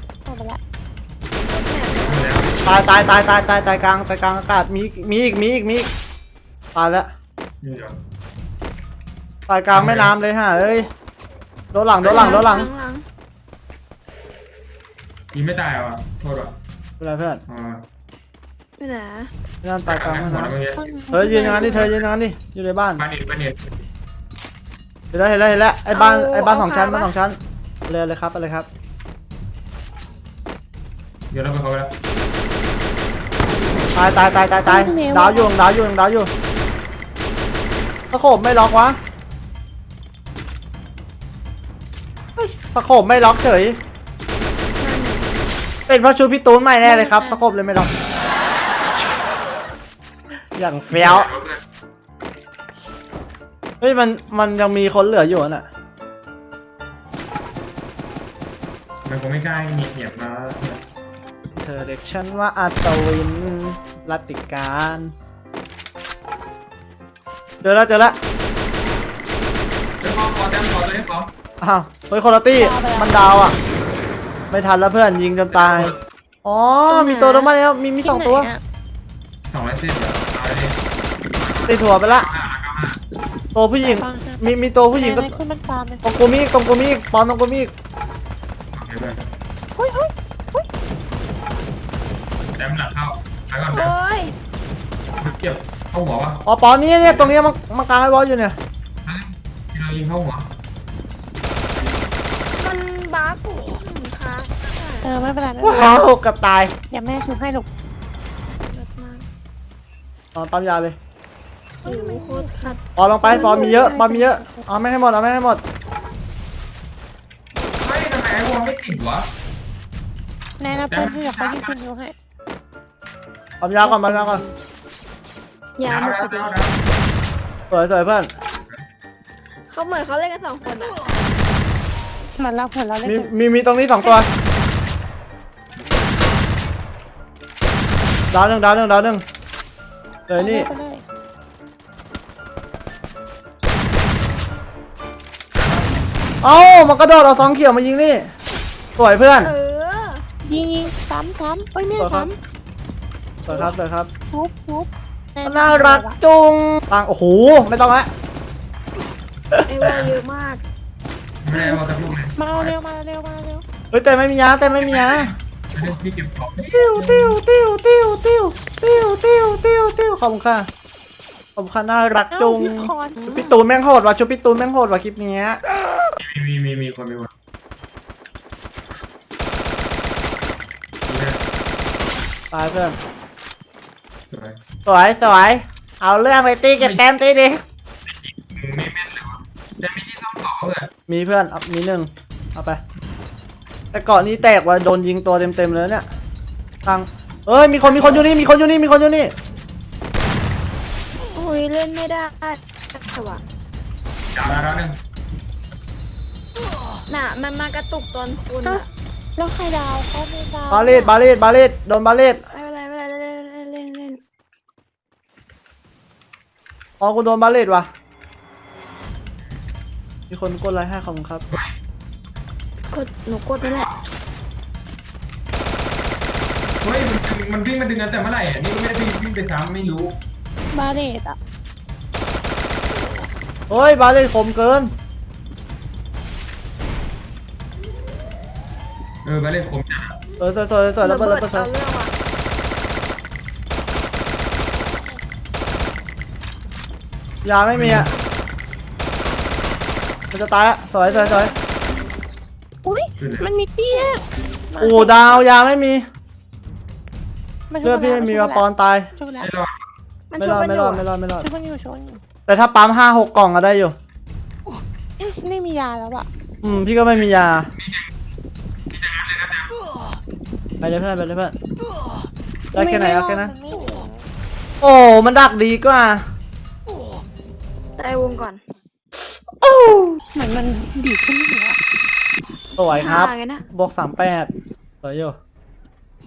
ออกไปละดูแล้วตายตายตายตายตายตายกลางตายกลางอากาศมีมีอีกมีอีกมีอีกตายแล้วนี่เหรอตายกลางแม่น้ำเลยฮะเอ้ยโดนหลังโดนหลังโดนหลังหลังยิงไม่ตายเหรอโทษว่ะเป็นไรเพื่อนอ๋อไปไหนไม่นั่นตายกลางแม่หมดน้แล้วเมื่อกี้ต้นำเฮ้ยยืนอย่างนั้นดิเธอยืนอย่างนั้นดิอยู่ในบ้านบ้านเน็ตบ้านเน็ตเห็นแล้วเห็นแล้วเห็นแล้วไอ้บ้านไอ้บ้านสองชั้นบ้านสองชั้น เลยเลยครับไปเลยครับ เดี๋ยวเราไปเขาไปแล้วตายตายตายตายตายดาวอยู่ดาวอยู่ดาวอยู่สโคบไม่ล็อกวะเฮ้ยสโคบไม่ล็อกเฉย เป็นเพราะชุดพี่ตูนใหม่แน่เลยครับสโคบเลยไม่ล็อก อย่างเฟี้ยว เฮ้ยมันมันยังมีคนเหลืออยู่น่ะ คงไม่กล้ามีเหยียบมาเธอเด็กฉันว่าอัศวินรัตติการเจอแล้วเจอแล้วเดี๋ยวขอขอแต้มขอเลยขออ้าวเฮ้ยคนละตี้มันดาวอะ ไม่ทันแล้วเพื่อนยิงจนตาย อ๋อ มีตัวลงมาแล้ว มีมีสองตัวที่ไหนอะสองร้อยสิบเหรอเอาเลยตีถั่วไปละ ตัวผู้หญิง มีมีตัวผู้หญิงก็ไหนๆขึ้นมันตามเลยตรงกูมีอีกตรงกูมีอีกปอนตรงกูมี ก่อนโอ้นะยเก็บเข้าหัววะอ๋อปอนนี่เนี่ยตรงนี้มันมันกลางไอ้บอลอยู่เนี่ยที่เรายิงเข้าหัวมันบั๊กค้างเออไม่เป็นไรไม่เป็นไรว้าวเกับตายเดี๋ยวแม่ชูให้ลูกเลิศมากอ๋อปั๊มยาเลยโอ้โหโคตรขัดปอนลงไปปอนมีเยอะปอนมีเยอะเอาไม่ให้หมดเอาไม่ให้หมดเฮ้ยทำไมไอ้วอลไม่ติดวะแน่นะเพื่อนพี่อยากไปที่คุณดูให้ ปั๊มยาก่อนปั๊มยาก่อนยาดาวหมดดาวพอดีดาวดาวสวยสวยเพื่อนเขาเหมือนเขาเล่นกันสองคนอะเหมือนเราเหมือนเราเล่นมีกันมีมีตรงนี้สองตัวดาวหนึ่งดาวหนึ่งดาวหนึ่งเลยนี่ไปเลยเอ้ามันกระโดดเอาซองเขียวมายิงนี่สวยเพื่อน เออยิงยิงซ้ำซ้ำเอ้ยแม่สวยครับซ้ สวยครับสวยครับำทุบทุบแน่ารักจุงตังโอ้โหไม่ต้องละไอ้วอลเยอะมากไม่ได้เอาตะลุกเลยมาเร็วมาเร็วมาเร็วเฮ้ยแต่ไม่มียาแต่ไม่มียาพี่เก็บของติ้วติ้วติ้วติ้วติ้วติ้วติ้วติ้วติ้วขอบคุณค่ะขอบคุณค่ะน่ารักจุงเอ้าพี่คอนชุดพี่ตูนแม่งโหดว่ะชุดพี่ตูนแม่งโหดว่ะคลิปเนี้ยมีมีมีมีคนมีคนตายเพื่อน สวยสวยสวยเอาเรื่องไปตีเก็บแต้มตีดิไม่แม่นเลยวะจะมีที่ซ่อมต่อเลยมีเพื่อนเอามีหนึ่งเอาไป แต่เกาะนี้แตกว่ะโดนยิงตัวเต็มๆเลยเนี่ยตังเอ้ยมีคนมีคนอยู่นี่มีคนอยู่นี่มีคนอยู่นี่โอ้ยเล่นไม่ได้แต่ว่าดาวดาวดาวหนึ่งน่ะมันมากระตุกตอนคุณเอ้าอะแล้วใครดาวเขาไม่ดาวบาเลตบาเลตบาเลตโดนบาเลต ไม่เป็นไรไม่เป็นไรเล่นเล่นเล่นเล่น อ๋อกูโดนบาเลตว่ะ มีคนกดไลค์ให้ขอบคุณครับ กดหนูกดนั่นแหละเฮ้ยมันมันวิ่งมาดึงกันแต่เมื่อไหร่อะนี่ไม่ได้วิ่งวิ่งไปซ้ำไม่รู้บาเลตอะเฮ้ย บาเลตคมเกิน เออมาเล่นคมจัดเออสวยสวยสวยระระเบิดเบิระดเบิดเอาเรื่องว่ะ ยาไม่มีอะมันจะตายอะสวยสวยสวยอุ้ยมันมีเตี้ยโอ้ดาวยาไม่มีมันเลือดพี่ไม่มีมาปอนตายช่วยแล้วไม่รอดมันไม่ชุรบอดกันไม่อรอยู่ดไม่รอดไม่รอดช่วยมันอยู่ช่วยมันอยู่แต่ถ้าปั๊มห้าหกกล่องก็ได้อยู่ เอ๊ะไม่มียาแล้วอะอืมพี่ก็ไม่มียาไปเลยเพื่อนไปเลยเพื่อนได้แค่ไหนเอาแค่นั้นมัไม่เหลือโอ้มันดักดีกว่า ได้วงก่อนโอ้เหมือนมันดีดขึ้นไม่เหลือสวยครับห่าไงนะ บวกสามแปดสวยอยู่